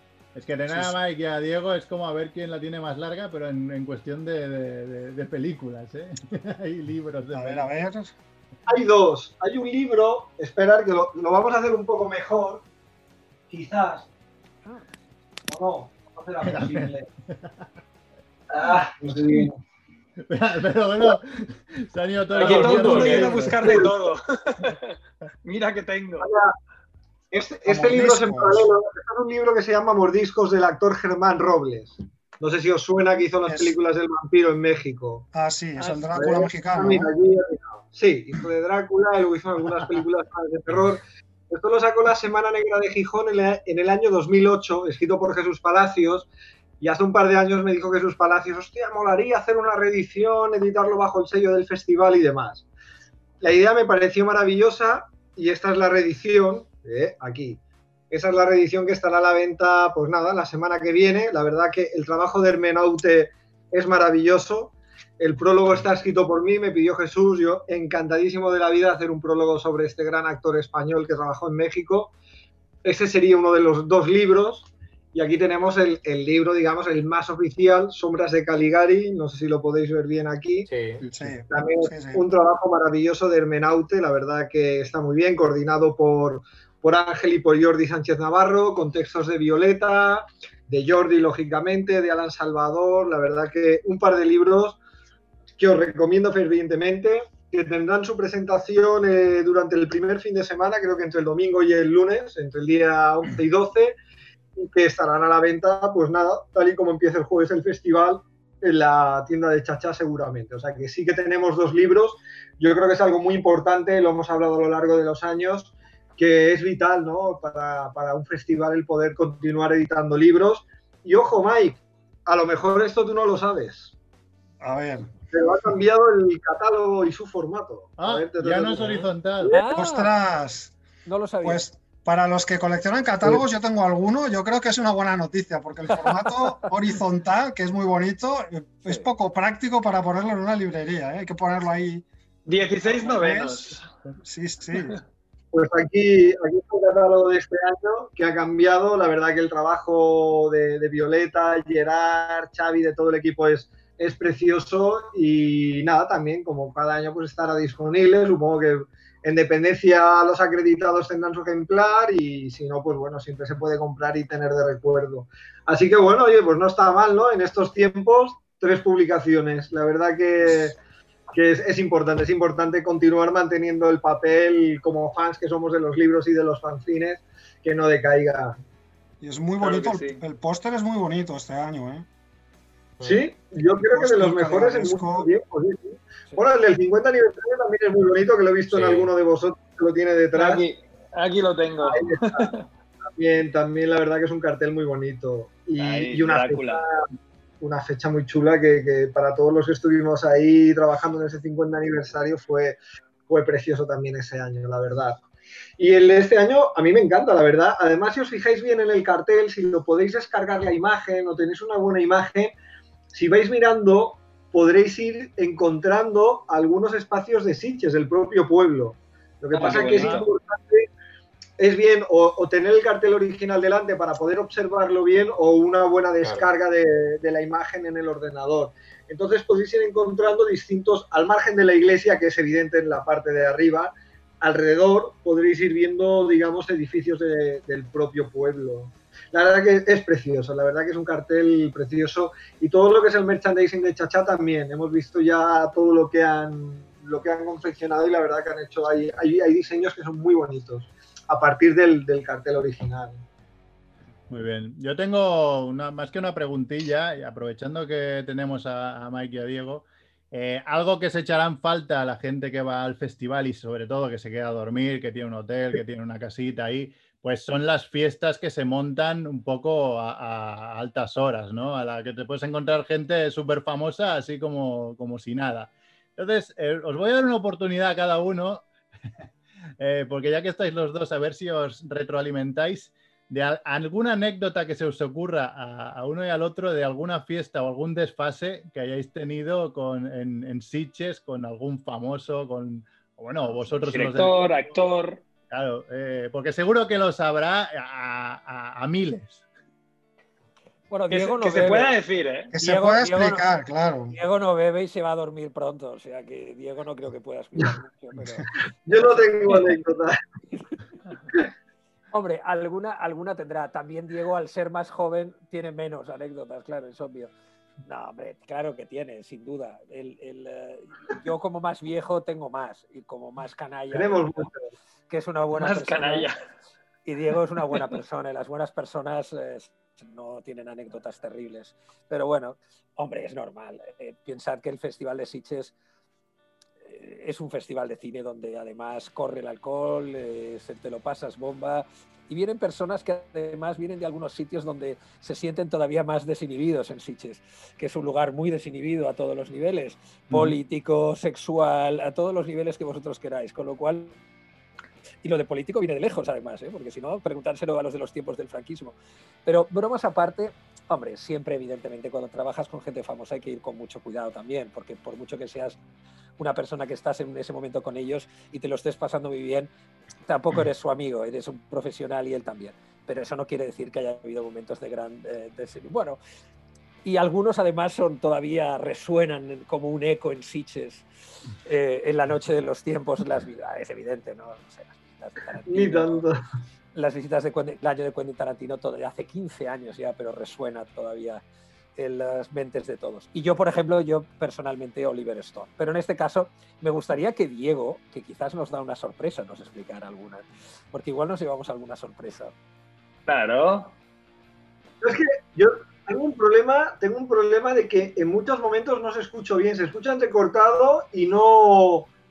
Es que tener Sí, a. Mike y a Diego es como a ver quién la tiene más larga, pero en, en cuestión de, de- de- de películas, ¿eh? Hay libros de A ver, a ver. Hay dos. Hay un libro, esperar que lo, lo vamos a hacer un poco mejor. Quizás. O no, no será posible. Ah, no sé bien. Pero bueno, se han ido todos Aquí Todo el mundo mundo, viene a que- buscar de todo. Mira que tengo. Este, este libro es en Mordiscos. paralelo. Este es un libro que se llama Mordiscos del actor Germán Robles. No sé si os suena que hizo las Es- películas del vampiro en México. Ah, sí, es Ah, el Drácula Ah, mexicano. mira, ¿no? Sí, hizo de Drácula y luego hizo algunas películas de terror. Esto lo sacó la Semana Negra de Gijón en el año 2008, escrito por Jesús Palacios. Y hace un par de años me dijo Jesús Palacios, hostia, molaría hacer una reedición, editarlo bajo el sello del festival y demás. La idea me pareció maravillosa y esta es la reedición, eh, aquí. Esa es la reedición que estará a la venta, pues nada, la semana que viene. La verdad que el trabajo de Hermenaute es maravilloso. El prólogo está escrito por mí, me pidió Jesús, yo encantadísimo de la vida hacer un prólogo sobre este gran actor español que trabajó en México. Ese sería uno de los dos libros. Y aquí tenemos el, el libro, digamos, el más oficial, Sombras de Caligari. No sé si lo podéis ver bien aquí. Sí. Sí. También Sí, sí. un trabajo maravilloso de Hermenaute, la verdad que está muy bien, coordinado por, por Ángel y por Jordi Sánchez Navarro, con textos de Violeta, de Jordi, lógicamente, de Alan Salvador, la verdad que un par de libros que os recomiendo fervientemente, que tendrán su presentación eh, durante el primer fin de semana, creo que entre el domingo y el lunes, entre el día 11 y 12, y que estarán a la venta, pues nada, tal y como empieza el jueves el festival, en la tienda de Chacha seguramente. O sea que sí que tenemos dos libros. Yo creo que es algo muy importante, lo hemos hablado a lo largo de los años, que es vital ¿no? para, para un festival el poder continuar editando libros. Y ojo, Mike, a lo mejor esto tú no lo sabes, A ver. pero ha cambiado el catálogo y su formato. A Ah, ver, te ya no es ti. horizontal. Ah, Ostras. no lo sabía. Pues para los que coleccionan catálogos, yo tengo alguno, yo creo que es una buena noticia, porque el formato horizontal, que es muy bonito, es poco práctico para ponerlo en una librería, ¿eh? hay que ponerlo ahí. 16 novenos. Sí, sí. Pues aquí, aquí está el catálogo de este año que ha cambiado. La verdad que el trabajo de, de Violeta, Gerard, Xavi, de todo el equipo es, es precioso y nada, también como cada año pues estará disponible. Supongo que en dependencia los acreditados tendrán su ejemplar y si no, pues bueno, siempre se puede comprar y tener de recuerdo. Así que bueno, oye, pues no está mal, ¿no? En estos tiempos, tres publicaciones. La verdad que que es, es, importante, es importante continuar manteniendo el papel como fans que somos de los libros y de los fanzines, que no decaiga. Y es muy bonito, el, sí. el póster es muy bonito este año, ¿eh? Sí, yo creo que de los mejores en mucho tiempo. sí, sí. Bueno, el del 50 aniversario también es muy bonito, que lo he visto en Sí. alguno de vosotros que lo tiene detrás. Aquí, aquí lo tengo. También, también la verdad que es un cartel muy bonito. Y, Ahí, y una, fecha, una fecha muy chula que, que para todos los que estuvimos ahí trabajando en ese 50 aniversario fue, fue precioso también ese año, la verdad. Y el de este año a mí me encanta, la verdad. Además, si os fijáis bien en el cartel, si lo podéis descargar la imagen o tenéis una buena imagen, si vais mirando, podréis ir encontrando algunos espacios de Sitges, del propio pueblo. Lo que Ah, pasa que es importante, es bien o, o tener el cartel original delante para poder observarlo bien o una buena descarga de, de la imagen en el ordenador. Entonces podéis ir encontrando distintos, al margen de la iglesia, que es evidente en la parte de arriba, alrededor podréis ir viendo, digamos, edificios de- del propio pueblo. La verdad que es precioso, la verdad que es un cartel precioso y todo lo que es el merchandising de Chacha también. Hemos visto ya todo lo que han lo que han confeccionado y la verdad que han hecho hay, hay, diseños que son muy bonitos a partir del, del cartel original. Muy bien. Yo tengo una, más que una preguntilla, y aprovechando que tenemos a, a Mike y a Diego, eh, algo que se echará en falta a la gente que va al festival y sobre todo que se queda a dormir, que tiene un hotel, que tiene una casita ahí, pues son las fiestas que se montan un poco a, a altas horas, ¿no? A la que te puedes encontrar gente súper famosa así como, como si nada. Entonces, eh, os voy a dar una oportunidad a cada uno, eh, porque ya que estáis los dos, a ver si os retroalimentáis de a- alguna anécdota que se os ocurra a, a uno y al otro de alguna fiesta o algún desfase que hayáis tenido con, en, en Sitges con algún famoso, con, bueno, vosotros los del- Director, actor. Claro, eh, porque seguro que lo sabrá a, a- a miles. Bueno, Que, se, Diego no que se pueda decir, ¿eh? Que se Diego- pueda Diego no- explicar, claro. Diego no bebe y se va a dormir pronto, o sea que Diego no creo que pueda explicar mucho, pero... Yo no tengo anécdota. Hombre, alguna, alguna tendrá. También Diego, al ser más joven, tiene menos anécdotas, claro, es obvio. No, hombre, claro que tiene, sin duda. El, el, eh, yo como más viejo tengo más y como más canalla, Tenemos que- que es una buena Más persona. canalla. Y Diego es una buena persona y las buenas personas eh, no tienen anécdotas terribles. Pero bueno, hombre, es normal. Eh, pensad que el Festival de Sitges eh, es un festival de cine donde además corre el alcohol, eh, se te lo pasas bomba. Y vienen personas que además vienen de algunos sitios donde se sienten todavía más desinhibidos en Sitges, que es un lugar muy desinhibido a todos los niveles, político, sexual, a todos los niveles que vosotros queráis. Con lo cual, y lo de político viene de lejos, además, ¿eh? porque si no, preguntárselo a los de los tiempos del franquismo. Pero bromas aparte, hombre, siempre, evidentemente, cuando trabajas con gente famosa hay que ir con mucho cuidado también, porque por mucho que seas una persona que estás en ese momento con ellos y te lo estés pasando muy bien, tampoco eres su amigo, eres un profesional y él también. Pero eso no quiere decir que haya habido momentos de gran... eh, bueno, y algunos además son todavía resuenan como un eco en Sitges eh, en la noche de los tiempos las es evidente no, No sé, las visitas de Tarantino, Ni tanto. las visitas de Quentin- el año de Quentin Tarantino todavía hace 15 años ya pero resuena todavía en las mentes de todos. Y yo por ejemplo yo personalmente Oliver Stone. Pero en este caso me gustaría que Diego que quizás nos da una sorpresa nos explicara alguna porque igual nos llevamos alguna sorpresa. Claro. Es que yo tengo un problema, tengo un problema de que en muchos momentos no se escucho bien, se escucha entrecortado y no.